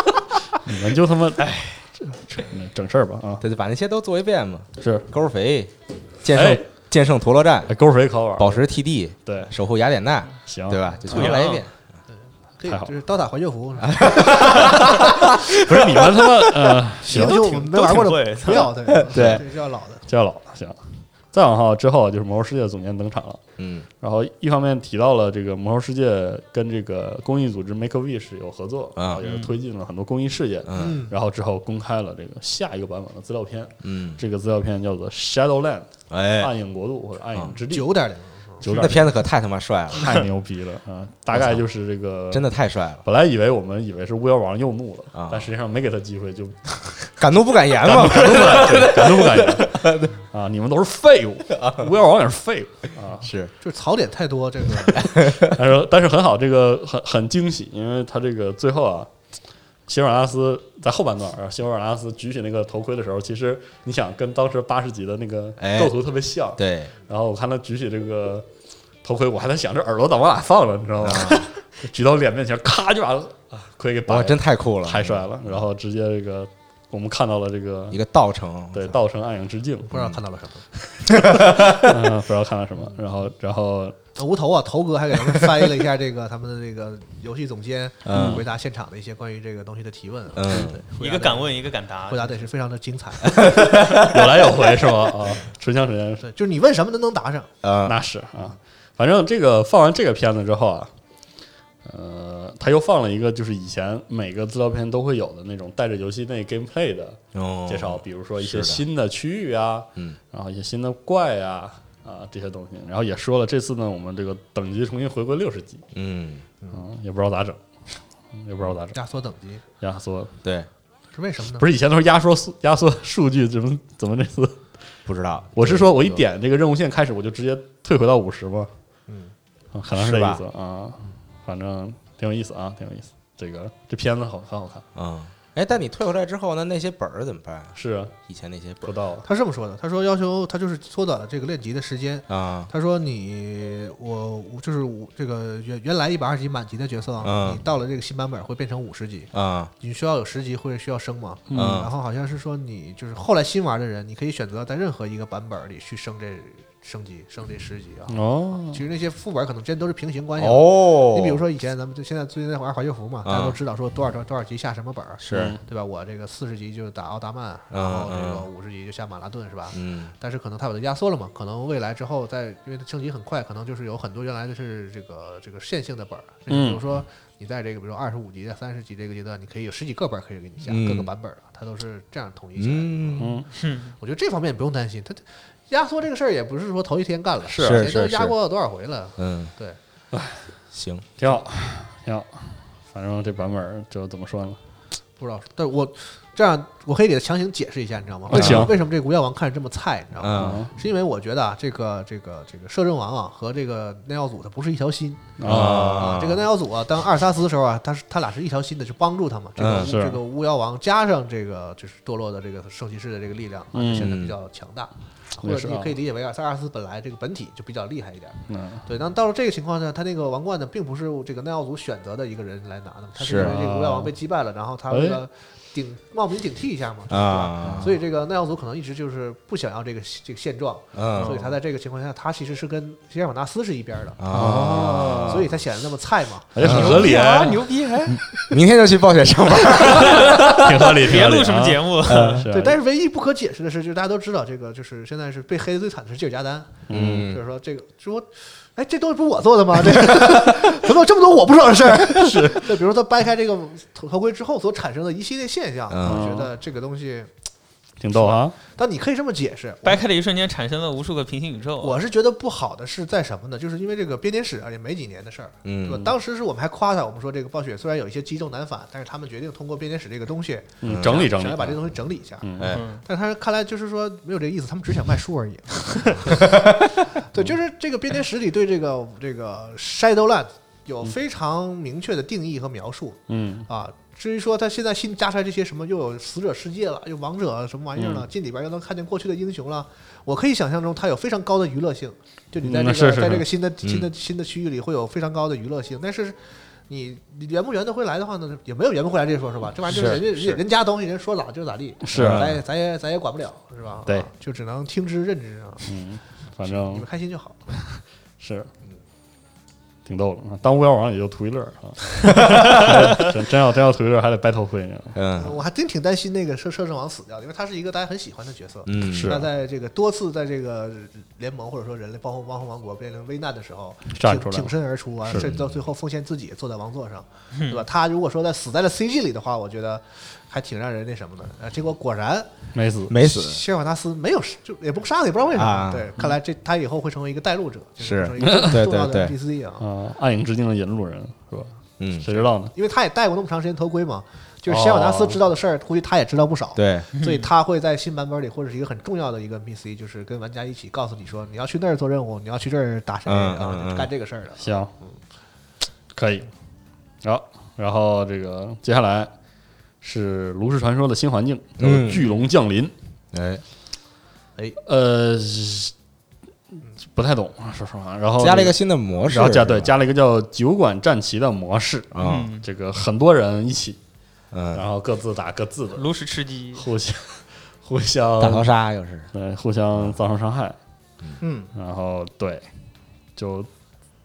你们就他妈哎，这这整事儿吧啊，对，就把那些都做一遍嘛。是沟肥、剑哎圣、剑圣陀螺战、哎勾肥烤碗，宝石 TD、对，守护雅典娜，行，对？吧？就全啊部来一遍。可以太好，就是刀塔怀旧服，不是你们他妈呃， 行也，就没玩过都挺的贵不要对 对这是要老的，叫老行。再往后之后就是魔兽世界总监登场了，嗯然后一方面提到了这个魔兽世界跟这个公益组织 Make a Wish 有合作，啊然后也是推进了很多公益事业。嗯嗯，然后之后公开了这个下一个版本的资料片，嗯，这个资料片叫做《Shadowland》哎，暗影国度或者暗影之地，九点零，九那点片子可太他妈帅了，太牛逼了啊！大概就是这个真的太帅了，本来以为我们以为是巫妖王又怒了，啊但实际上没给他机会就敢怒不敢言嘛。！对敢怒不敢言啊！你们都是废物，巫妖王也是废物啊 是，就是槽点太多，这 个但是但是很好，这个很很惊喜，因为他这个最后啊。希尔瓦纳斯在后半段，然后希尔瓦纳斯举起那个头盔的时候，其实你想跟当时八十级的那个哎构图特别像，对，然后我看他举起这个头盔，我还在想这耳朵咋往哪放了，你知道吗？ 举到脸面前，咔就把啊盔给拔哇，了，啊真太酷了，嗯太帅了。然后直接这个我们看到了这个一个嗯道城，对道成暗影 之镜，不知道看到了什么。嗯不知道看到什么。然后然后无头啊，头哥还给他们翻译了一下这个他们的这个游戏总监嗯回答现场的一些关于这个东西的提问啊，嗯，一个啊敢问，一个敢答回。答的也是非常的精彩。啊有来有回是吗？啊，唇枪舌剑对，就是你问什么都能答上，呃，那是啊，反正这个放完这个片子之后啊，呃，他又放了一个就是以前每个资料片都会有的那种带着游戏内 gameplay 的哦介绍，比如说一是些的新的区域啊，嗯，然后一些新的怪啊啊这些东西，然后也说了这次呢，我们这个等级重新回归六十级，嗯，嗯，也不知道咋整， 嗯也不知道咋整，压缩等级压缩对，是为什么呢？不是以前都是压缩 数压缩数据，怎么怎么这次？不知道，我是说我一点这个任务线开始，我就直接退回到五十吗？嗯，可能是这意思啊，反正挺有意思啊，挺有意思。这个这片子好很好看，嗯，哎，但你退回来之后，那那些本儿怎么办啊？是啊，以前那些不本知道啊，他是这么说的，他说要求他就是缩短了这个练级的时间。儿啊，他说你我我就是我这个原原来一百二十级满级的角色啊，嗯你到了这个新版本会变成五十级，啊，你需要有十级会需要升嘛。嗯然后好像是说你就是后来新玩的人，你可以选择在任何一个版本里去升这升级升这十级啊。哦其，实那些副本可能之间都是平行关系的。嗯哦，你比如说以前咱们就现在最近在玩怀旧服嘛，大家啊都知道说多少多少多少级下什么本儿，是，对吧？我这个四十级就打奥达曼，嗯然后这个嗯五十级就下马拉顿，是吧？嗯，但是可能它把它压缩了嘛，可能未来之后在因为它升级很快，可能就是有很多原来的是这个这个线性的本儿，啊嗯比如说你在这个比如说二十五级、三十级这个阶段，你可以有十几个本儿可以给你下、嗯各个版本了，它都是这样统一起来。嗯，嗯，我觉得这方面不用担心，它压缩这个事儿也不是说头一天干了，是以前是都是压过多少回了，嗯，对，行，挺好，挺好。反正这版本儿就怎么说呢？不知道。但我这样我可以给他强行解释一下，你知道吗？啊嗯为什么行为什么这个无药王看着这么菜，你知道吗？嗯是因为我觉得啊，这个这个这个摄政王啊和这个耐药组它不是一条心啊这个耐药组啊，当阿尔萨斯的时候啊，他是他俩是一条心的去帮助他嘛。这个、嗯巫是这个巫妖王加上这个就是堕落的这个圣骑士的这个力量啊，嗯就显得比较强大。或也者是你啊可以理解为阿尔萨斯本来这个本体就比较厉害一点，嗯，对。但到了这个情况下，他那个王冠呢，并不是这个耐药组选择的一个人来拿的，是他是因为这个巫妖啊王被击败了，然后他为哎了顶冒名顶替一下嘛，对吧？啊，所以这个耐药组可能一直就是不想要这个这个现状，所以嗯，他在这个情况下，他其实是跟希尔瓦纳斯是一边儿的，啊，所以才显得那么菜嘛。哎，很合理，牛逼，哎，明天就去暴雪上 班，挺合理，别录什么节目。目。嗯是啊对，但是唯一不可解释的是，就是大家都知道这个，就是现在是被黑的最惨的是吉尔加丹，就嗯，是说这个说，哎，这东西不是我做的吗？这个 怎么有这么多我不知道的事儿？是，对，比如说他掰开这个头头盔之后所产生的一系列现象，嗯我觉得这个东西挺逗啊。但你可以这么解释，掰开的一瞬间产生了无数个平行宇宙。我是觉得不好的是在什么呢？就是因为这个编年史啊，也没几年的事儿，对吧？嗯，当时是我们还夸他，我们说这个暴雪虽然有一些积重难返，但是他们决定通过编年史这个东西，嗯，整理整想理要，把这东西整理一下。嗯哎嗯但是他看来就是说没有这个意思，他们只想卖书 而已。嗯对，就是这个编年史里对这个这个 Shadowland 有非常明确的定义和描述嗯啊。至于说他现在新加出来这些什么，又有死者世界了，又王者啊什么玩意儿嗯了，进里边又能看见过去的英雄了，我可以想象中它有非常高的娱乐性。就你在嗯这个、是是在这是个新的新的新的区域里会有非常高的娱乐性，但是你你圆不圆得回来的话呢，也没有圆不回来这说是吧？这玩意儿就是是人是家人家东西，人说咋就咋地，是啊咱也咱也咱也管不了是吧？对啊就只能听之任之啊，嗯，反你正们开心就好。 是挺逗的。啊当巫妖王也就图一乐儿啊，真真要真要图一乐儿，还得掰头盔呢。嗯我还真挺担心那个摄摄政王死掉的，因为他是一个大家很喜欢的角色。嗯是那在这个多次在这个联盟或者说人类包括汪红王国面临危难的时候，站出挺来挺身而出啊，是甚至到最后奉献自己坐在王座上，对吧？他如果说在死在了 CG 里的话，我觉得还挺让人那什么的。呃，结果果然没死，没死，希尔瓦纳斯没有就也不杀他，也不知道为什么。啊对，看来这他以后会成为一个带路者，就是成为一个对重要的对 NPC 啊，啊，暗影之境的引路人是吧？嗯，谁知道呢？因为他也戴过那么长时间头盔嘛，就是希尔瓦纳斯知道的事儿，估计他也知道不少。对，所以他会在新版本里，或者是一个很重要的一个 NPC，就是跟玩家一起告诉你说，你要去那儿做任务，你要去这儿打谁嗯啊，嗯嗯就干这个事儿的。行，可以。好，然后这个接下来是炉石传说的新环境，叫做嗯巨龙降临。哎，呃，不太懂，啊说实话。然后哎加了一个，新的模式，然后加对是吧加了一个叫酒馆战旗的模式。啊，嗯这个很多人一起，嗯，然后各自打各自的，炉石吃鸡，互相互大逃相杀又是，对互相造成伤害。嗯，然后对，就